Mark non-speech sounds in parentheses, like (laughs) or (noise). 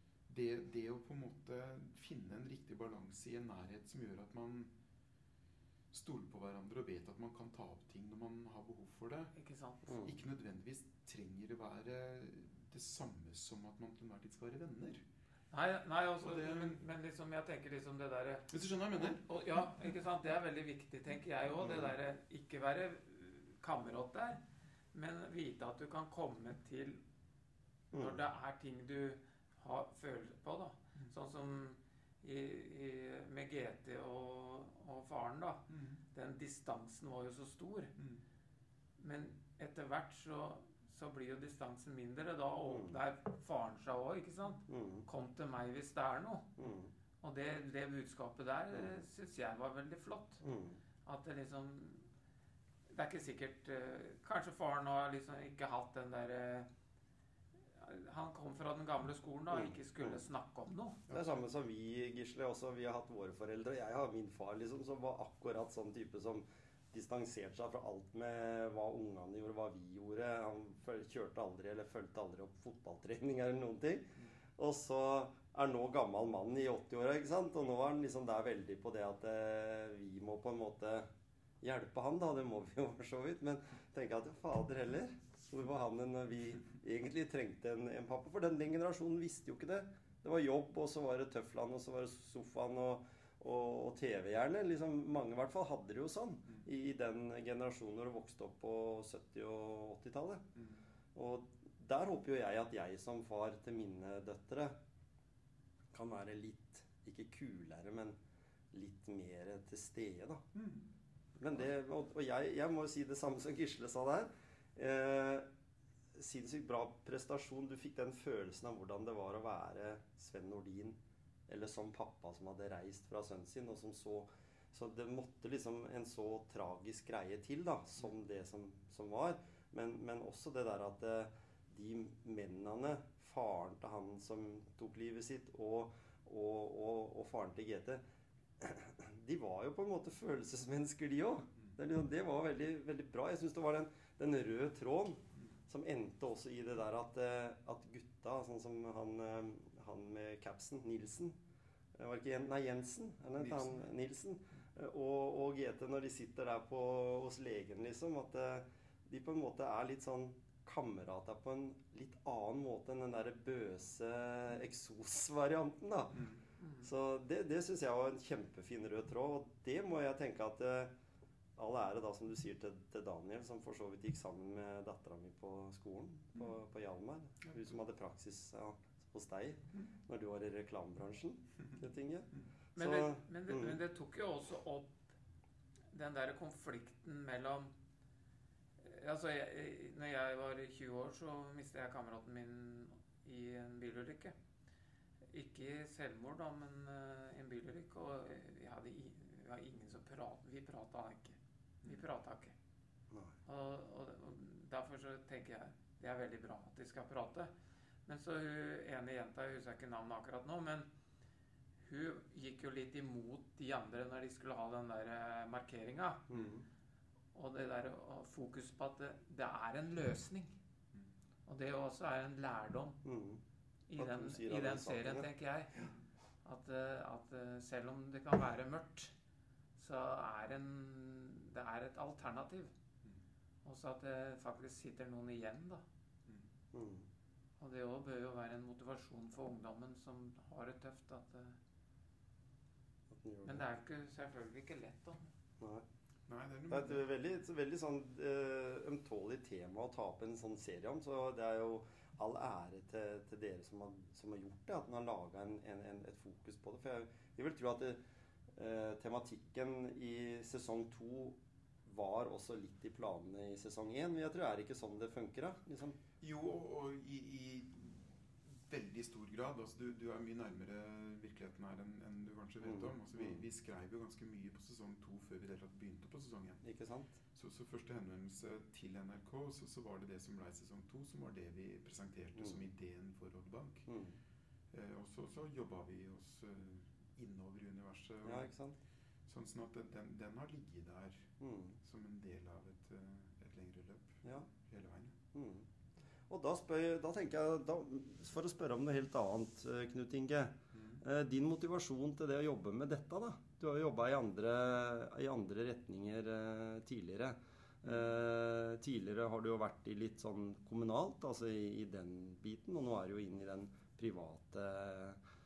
det, det å på en måte finne en riktig balanse i en nærhet som gjør at man stoler på hverandre og vet at man kan ta opp ting når man har behov for det, ikke sant? Mm. ikke nødvendigvis trenger å være det samme som at man til enhver tid skal være venner. Nei, nei også, Og det- men, men liksom, jeg tenker liksom det derre Hvis du skjønner hva jeg mener? Og, ja, ikke sant? Det er veldig viktig, tenker jeg òg. Det derre ikke være kamerat der, men vite at du kan komme til når Mm. det er ting du har følelser på. da. Sånn som i, i, med GT og, og faren, da. Mm. Den distansen var jo så stor. Mm. Men etter hvert så, så blir jo distansen mindre. Da Mm. åpner faren seg òg, ikke sant? Mm. Kom til meg hvis det er noe. Mm. Og det, det budskapet der Mm. mm. syns jeg var veldig flott. Mm. At det liksom Det er ikke sikkert eh, Kanskje faren har liksom ikke hatt den derre Han kom fra den gamle skolen da og Mm. ikke skulle Mm. snakke om noe. Det er samme som vi, Gisle. Også, vi har hatt våre foreldre. Jeg har min far, liksom, som var akkurat sånn type som distanserte seg fra alt med hva ungene gjorde, hva vi gjorde. Han kjørte aldri eller fulgte aldri opp fotballtrening eller noen ting. Og så er nå gammel mann i 80-åra, ikke sant. Og nå er han liksom der veldig på det at eh, vi må på en måte hjelpe han, da. Det må vi jo for så vidt. Men tenker at fader heller. Hvor var han når vi egentlig trengte en, en pappa? For den, den generasjonen visste jo ikke det. Det var jobb, og så var det tøflene, og så var det sofaen og, og, og TV gjerne. Liksom, mange i hvert fall hadde det jo sånn i, i den generasjonen når du vokste opp på 70- og 80-tallet. Mm. Og der håper jo jeg at jeg som far til mine døtre kan være litt, ikke kulere, men litt mer til stede, da. Mm. Men det, og, og jeg, jeg må jo si det samme som Gisle sa der. Eh, sinnssykt bra prestasjon. Du fikk den følelsen av hvordan det var å være Sven Nordin, eller som pappa som hadde reist fra sønnen sin, og som så Så det måtte liksom en så tragisk greie til, da, som det som, som var. Men, men også det der at eh, de mennene, faren til han som tok livet sitt, og, og, og, og faren til GT, (clears throat) de var jo på en måte følelsesmennesker, de òg. Det, liksom, det var veldig, veldig bra. Jeg syns det var den, den røde tråden som endte også i det der at, eh, at gutta, sånn som han, eh, han med capsen, Nilsen eh, Var det ikke nei, Jensen? Eller Nilsen. han Nilsen? Og, og GT, når de sitter der på, hos legen, liksom, at de på en måte er litt sånn kamerater på en litt annen måte enn den derre bøse eksosvarianten, da. Mm. Så det, det syns jeg var en kjempefin rød tråd. Og det må jeg tenke at All ære da, som du sier til, til Daniel, som for så vidt gikk sammen med dattera mi på skolen på, på Hjalmar. Hun som hadde praksis ja, hos deg Mm. når du var i reklamebransjen. (laughs) Det tinget. Men, Så- det, men, det, mm. men det tok jo også opp den der konflikten mellom Altså, jeg, når jeg var 20 år, så mistet jeg kameraten min i en bilulykke. Ikke selvmord, da, men i en bilulykke. Og vi hadde i, vi var ingen som prat, Vi prata ikke. Vi prata ikke. Og, og, og derfor så tenker jeg det er veldig bra at de skal prate. Men så hun ene jenta, jeg husker ikke navnet akkurat nå, men hun gikk jo litt imot de andre når de skulle ha den der markeringa. Mm. Og det der og fokus på at det, det er en løsning. Og det også er en lærdom Mm. i den, i den saken, serien, ja. tenker jeg. At, eh, at eh, selv om det kan være mørkt, så er en, det er et alternativ. Mm. Også at det faktisk sitter noen igjen, da. Mm. Og det òg bør jo være en motivasjon for ungdommen som har det tøft. At, eh, At den men det er ikke, selvfølgelig ikke lett, da. Nei. Nei, det er Det er et veldig, veldig sånn eh, ømtålig tema å ta opp en sånn serie om. Så det er jo all ære til, til dere som har, som har gjort det. At den har laga en, en, en, et fokus på det. For jeg, jeg vil tro at det, eh, tematikken i sesong to var også litt i planene i sesong én. Men jeg tror det er ikke sånn det funker. da. Liksom. Jo, og, i, i veldig stor grad. Altså, du, du er mye nærmere virkeligheten her enn enn du kanskje vet Mm. om. Altså, vi, Mm. vi skrev jo ganske mye på sesong to før vi begynte på sesong én. Ikke sant? Så, så første henvendelse til NRK, så, så var det det som ble sesong to, som var det vi presenterte Mm. som ideen for Odd Bank. Mm. Eh, og så, så jobba vi oss eh, innover i universet. Og, Ja, ikke sant? sånn, sånn at den, den har ligget der Mm. som en del av et, eh, et lengre løp Ja. hele veien. Mm. Og da, spør, da tenker jeg, da, for å spørre om noe helt annet, eh, Knut Inge. Mm. Eh, Din motivasjon til det å jobbe med dette, da? Du har jo jobba i, i andre retninger eh, tidligere. Eh, tidligere har du jo vært i litt sånn kommunalt, altså i, i den biten, og nå er du jo inn i den private